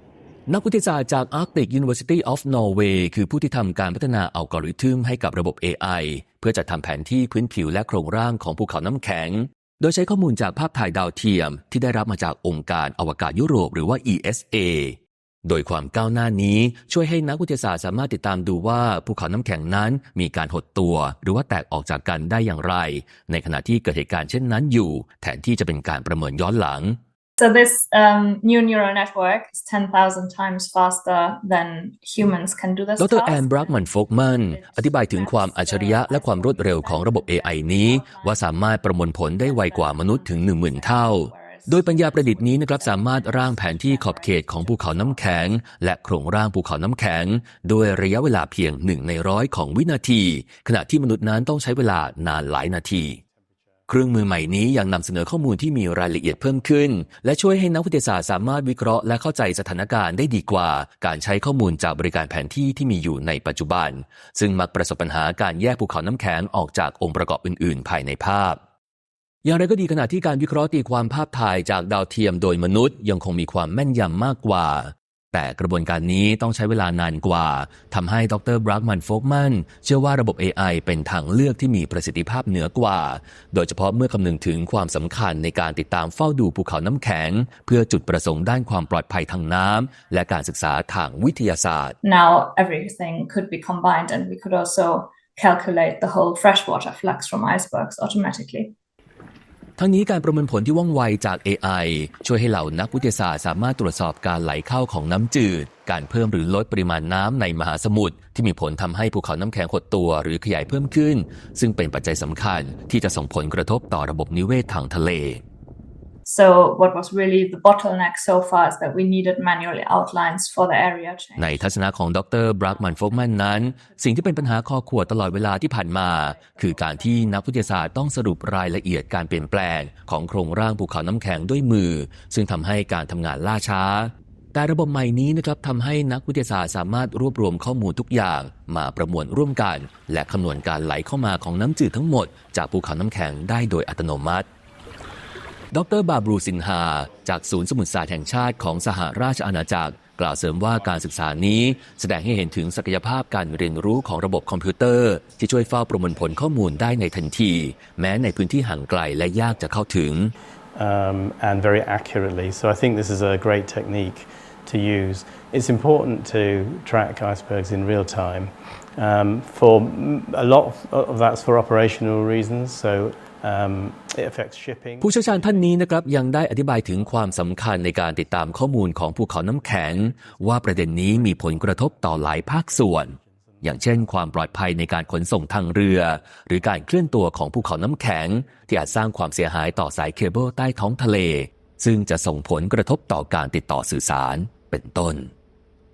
นักวิทยาศาสตร์จาก Arctic University of Norway คือผู้ที่ทำการพัฒนาอัลกอริทึมให้กับระบบ AI เพื่อจัดทำแผนที่พื้นผิวและโครงร่างของภูเขาน้ำแข็ง โดยใช้ข้อมูลจากภาพถ่ายดาวเทียมที่ได้รับมาจากองค์การอวกาศยุโรปหรือว่า ESA โดยความก้าวหน้านี้ช่วยให้นักวิทยาศาสตร์สามารถติดตามดูว่าภูเขาน้ำแข็งนั้นมีการหดตัว หรือว่าแตกออกจากกันได้อย่างไร ในขณะที่เกิดเหตุการณ์เช่นนั้นอยู่ แทนที่จะเป็นการประเมินย้อนหลัง So this um, new neural network is 10,000 times faster than humans can do this ดร task. แอนบรักมันโฟกมันอธิบายถึงความอัจฉริยะและความรวดเร็วของระบบ AI นี้ ว่าสามารถประมวลผลได้ไวกว่ามนุษย์ถึง 10,000 เท่า โดยปัญญาประดิษฐ์นี้นะครับสามารถร่างแผนที่ขอบเขตของภูเขาน้ำแข็ง และโครงร่างภูเขาน้ำแข็งโดยระยะเวลาเพียงหนึ่งในร้อยของวินาที ขณะที่มนุษย์นั้นต้องใช้เวลานานหลายนาที เครื่องมือใหม่นี้ยังนำเสนอข้อมูลที่มีรายละเอียดเพิ่มขึ้น และช่วยให้นักวิทยาศาสตร์สามารถวิเคราะห์และเข้าใจสถานการณ์ได้ดีกว่า การใช้ข้อมูลจากบริการแผนที่ที่มีอยู่ในปัจจุบัน ซึ่งมักประสบปัญหาการแยกภูเขาน้ำแข็งออกจากองค์ประกอบอื่น ๆ ภายในภาพอย่างไรก็ดีขณะที่การวิเคราะห์ตีความภาพถ่ายจากดาวเทียมโดยมนุษย์ยังคงมีความแม่นยำมากกว่า แต่กระบวนการนี้ต้องใช้เวลานานกว่า ทำให้ดรบรักมันโฟกมันเชื่อว่าระบบ AI เป็นทางเลือกที่มีประสิทธิภาพเหนือกว่า โดยเฉพาะเมื่อคำนึงถึงความสำคัญในการติดตามเฝ้าดูภูเขาน้ำแข็ง เพื่อจุดประสงค์ด้านความปลอดภัยทางน้ำและการศึกษาทางวิทยาศาสตร์ Now everything could be combined and we could also calculate the whole freshwater flux from icebergs automatically. ทั้งนี้การประเมินผลที่ว่องไวจาก AI ช่วยให้เหล่านักวิทยาศาสตร์สามารถตรวจสอบการไหลเข้าของน้ำจืด การเพิ่มหรือลดปริมาณน้ำในมหาสมุทรที่มีผลทำให้ภูเขาน้ำแข็งหดตัวหรือขยายเพิ่มขึ้น ซึ่งเป็นปัจจัยสำคัญที่จะส่งผลกระทบต่อระบบนิเวศทางทะเล So what was really the bottleneck so far is that we needed manual outlines for the area change. ในทัศนะของดรบรักมันโฟกแมนนั้น สิ่งที่เป็นปัญหาคอขวดตลอดเวลาที่ผ่านมา คือการที่นักวิทยาศาสตร์ต้องสรุปรายละเอียดการเปลี่ยนแปลงของโครงร่างภูเขาน้ำแข็งด้วยมือ ซึ่งทำให้การทำงานล่าช้า แต่ระบบใหม่นี้นะครับทำให้นักวิทยาศาสตร์สามารถรวบรวมข้อมูลทุกอย่าง มาประมวลร่วมกัน และคำนวณการไหลเข้ามาของน้ำจืดทั้งหมด จากภูเขาน้ำแข็งได้โดยอัตโนมัติ ดรบาบรูสินฮาจากศูนย์สมุทรศาสตร์แห่งชาติของสหราชอาณาจักร กล่าวเสริมว่าการศึกษานี้ แสดงให้เห็นถึงศักยภาพการเรียนรู้ของระบบคอมพิวเตอร์ ที่ช่วยเฝ้าประมวลผลข้อมูลได้ในทันที แม้ในพื้นที่ห่างไกลและยากจะเข้าถึง um, and very accurately. So I think this is a great technique to use. It's important to track icebergs in real time. Um, for a lot of that's for operational reasons. So ผู้เชี่ยวชาญท่านนี้นะครับยังได้อธิบายถึงความสำคัญในการติดตามข้อมูลของภูเขาน้ำแข็ง ว่าประเด็นนี้มีผลกระทบต่อหลายภาคส่วน อย่างเช่น ความปลอดภัยในการขนส่งทางเรือ หรือการเคลื่อนตัวของภูเขาน้ำแข็ง ที่อาจสร้างความเสียหายต่อสายเคเบิลใต้ท้องทะเล ซึ่งจะส่งผลกระทบต่อการติดต่อสื่อสารเป็นต้น